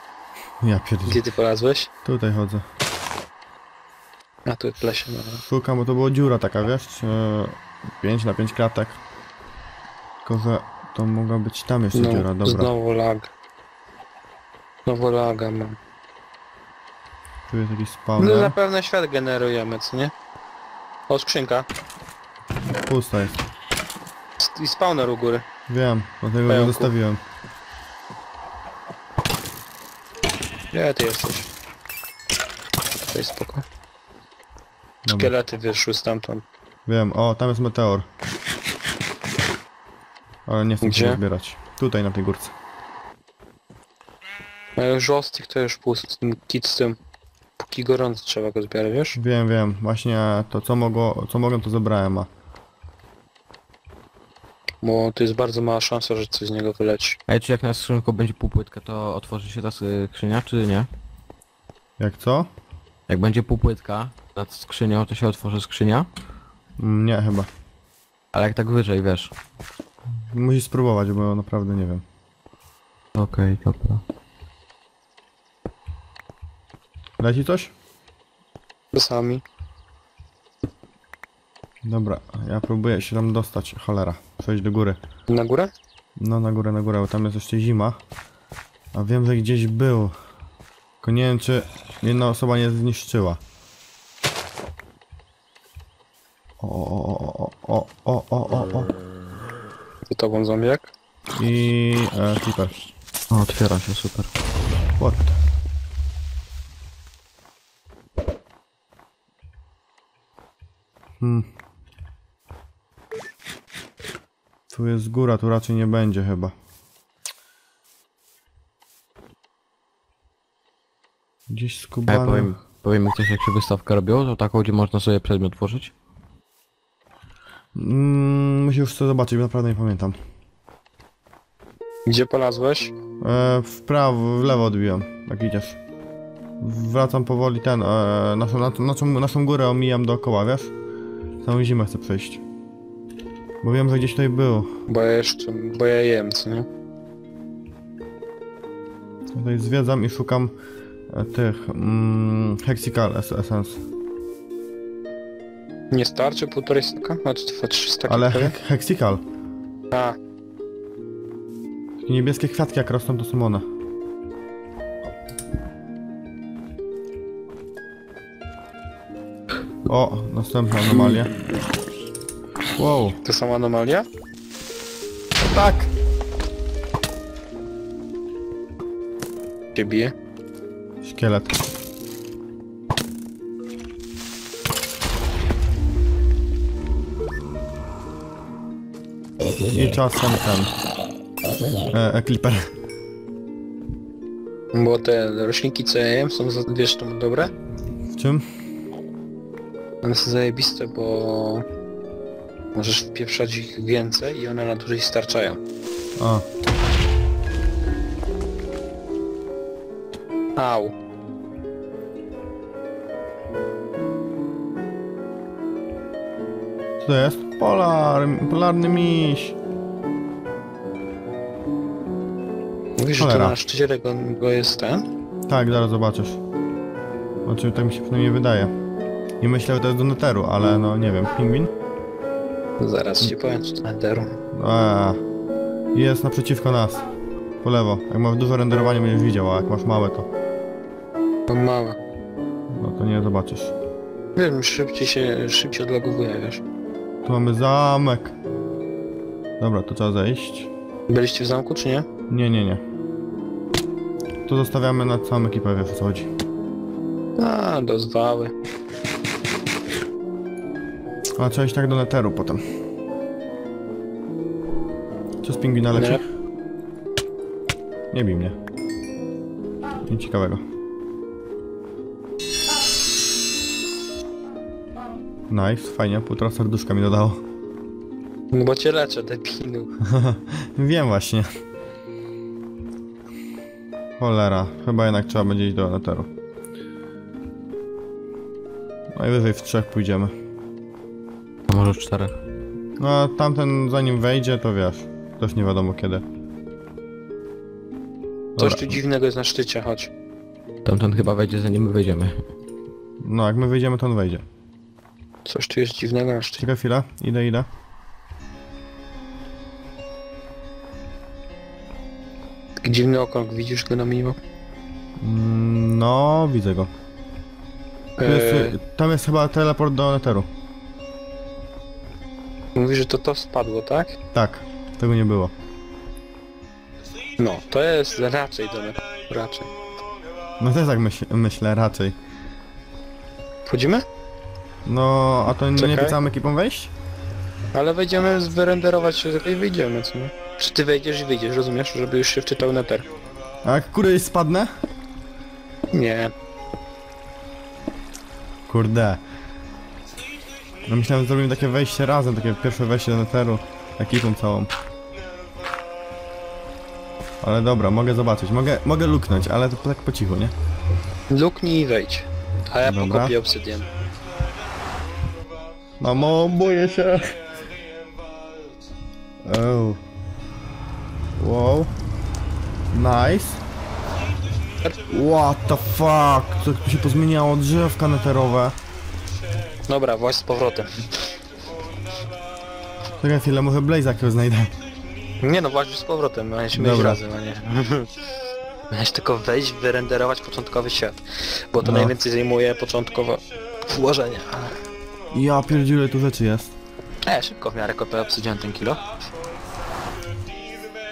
Ja pierdzielę. Gdzie ty polazłeś? Tutaj chodzę. A tu w lesie, no. Szukam, bo to była dziura taka, wiesz? 5 na 5 klatek. Tylko, że to mogła być tam jeszcze dziura, no dobra. znowu lag. Znowu laga mam. Tu jest jakiś No spawner. zapewne świat generujemy, co nie? O, skrzynka. Pusta jest. I spawner u góry. Wiem, dlatego go Pająku. zostawiłem. Gdzie ty jesteś? Tutaj spoko. Dobra. Szkielety wyszły stamtąd. Wiem, o, tam jest meteor. Ale nie chcę Gdzie? się zbierać. Tutaj na tej górce. A już ostych to już tym kit z tym. Póki gorący trzeba go zbierać, wiesz? Wiem, wiem, właśnie to co mogło, co mogłem to zebrałem, a Bo to jest bardzo mała szansa, że coś z niego wyleci. Ej, czy jak na skrzynku będzie półpłytka, to otworzy się ta skrzynia, czy nie? jak co? Jak będzie półpłytka nad skrzynią, to się otworzy skrzynia? Mm, Nie, chyba. Ale jak tak wyżej, wiesz. Musisz spróbować, bo naprawdę nie wiem. Okej, dobra. Leci coś? Czasami. Dobra, ja próbuję się tam dostać, cholera. Przejść do góry. Na górę? No na górę, na górę, bo tam jest jeszcze zima. A wiem, że gdzieś był. Tylko nie wiem, czy jedna osoba nie zniszczyła. O, o, o, o, o, o, o, o. Za tobą zombiak? I e, creeper. O, otwiera się, super. What? Hmm. Tu jest góra, tu raczej nie będzie chyba. Gdzieś Ej, skubany. powiem, powiem mi ktoś jak się wystawkę robiło, to taką, gdzie można sobie przedmiot włożyć? Mm, muszę już to zobaczyć, bo naprawdę nie pamiętam. Gdzie polazłeś? E, w prawo, w lewo odbiłem, jak idziesz. Wracam powoli ten, e, naszą, na- naszą, naszą górę omijam dookoła, wiesz? Całą zimę chcę przejść. Bo wiem, że gdzieś tutaj był. Bo ja jeszcze, bo ja jem, co nie? Tutaj zwiedzam i szukam e, tych mm, Hexical es- Essence. Nie starczy półtorej staka? Dwa, trzy staki Ale prawie? he Hexical. A, Takie niebieskie kwiatki jak rosną to są one. O, następna anomalia. Wow. to sama anomalia? Tak! Cię bije? Szkielet. I czasem ten. E, e, Clipper. Bo te roślinki co ja jem są, za- wiesz, to dobre? W czym? One są zajebiste, bo możesz wpieprzać ich więcej i one na dłużej starczają. A. Au. Co to jest? Polar, polarny miś. Mówisz, że to na szczycie tego go jest ten? Tak, zaraz zobaczysz. Znaczy, tak mi się przynajmniej wydaje. I myślę, że to jest do neteru, ale no nie wiem. Pingwin? Zaraz ci powiem, co to Enderu. Eee, jest naprzeciwko nas. Po lewo. Jak masz dużo renderowania będziesz widział, a jak masz małe to... To małe. No to nie zobaczysz. Wiem, szybciej się, szybciej odlogowuje, wiesz. Tu mamy zamek. Dobra, to trzeba zejść. Byliście w zamku, czy nie? Nie, nie, nie. Tu zostawiamy na całą ekipę, wiesz o co chodzi. A, dozwały. A trzeba iść tak do neteru potem. Co z pingwina leci? Nie. Nie bij mnie. Nic ciekawego. Nice, fajnie, półtora serduszka mi dodało. No bo cię leczę, debilu. Wiem właśnie. Cholera, chyba jednak trzeba będzie iść do neteru. Najwyżej w trzech pójdziemy. A może w czterech. No a tamten zanim wejdzie, to wiesz. Też nie wiadomo kiedy. Coś tu dziwnego jest na szczycie, chodź. Tamten chyba wejdzie zanim my wejdziemy. No jak my wyjdziemy, to on wejdzie. Coś tu jest dziwnego na szczycie. Czekaj chwilę, idę, idę. Taki dziwny okrąg, widzisz go na mimo? Mm, No, widzę go. Tu jest, Eee, tam jest chyba teleport do neteru. mówisz, że to to spadło, tak? Tak, tego nie było. No, to jest raczej do neteru, raczej. No też tak myśl, myślę, raczej. Wchodzimy? No, a to nie Czekaj. nie całą ekipą wejść? Ale wejdziemy wyrenderować się tylko i wyjdziemy, co nie? Czy ty wejdziesz i wyjdziesz, rozumiesz? Żeby już się wczytał neter. A jak któryś spadnę? Nie. Kurde. No myślałem, że zrobimy takie wejście razem, takie pierwsze wejście do neteru. Ekipą całą. Ale dobra, mogę zobaczyć. Mogę, mogę luknąć, ale to tak po cichu, nie? Luknij i wejdź. A ja Dobra. pokopię obsydian. Mamo, boję się. Oh. Wow. Nice. What the fuck? Co tu się pozmieniało? Drzewka neterowe. Dobra, właśnie z powrotem. Czekaj chwilę, może Blaze jakiegoś znajdę. Nie no, właśnie z powrotem, mieliśmy iść Dobra. razem, a nie. Miałeś tylko wejść, wyrenderować początkowy świat. Bo to No. najwięcej zajmuje początkowe włożenie. Ja pierdziule tu rzeczy jest. E, szybko w miarę kopię obsydian ten kilo.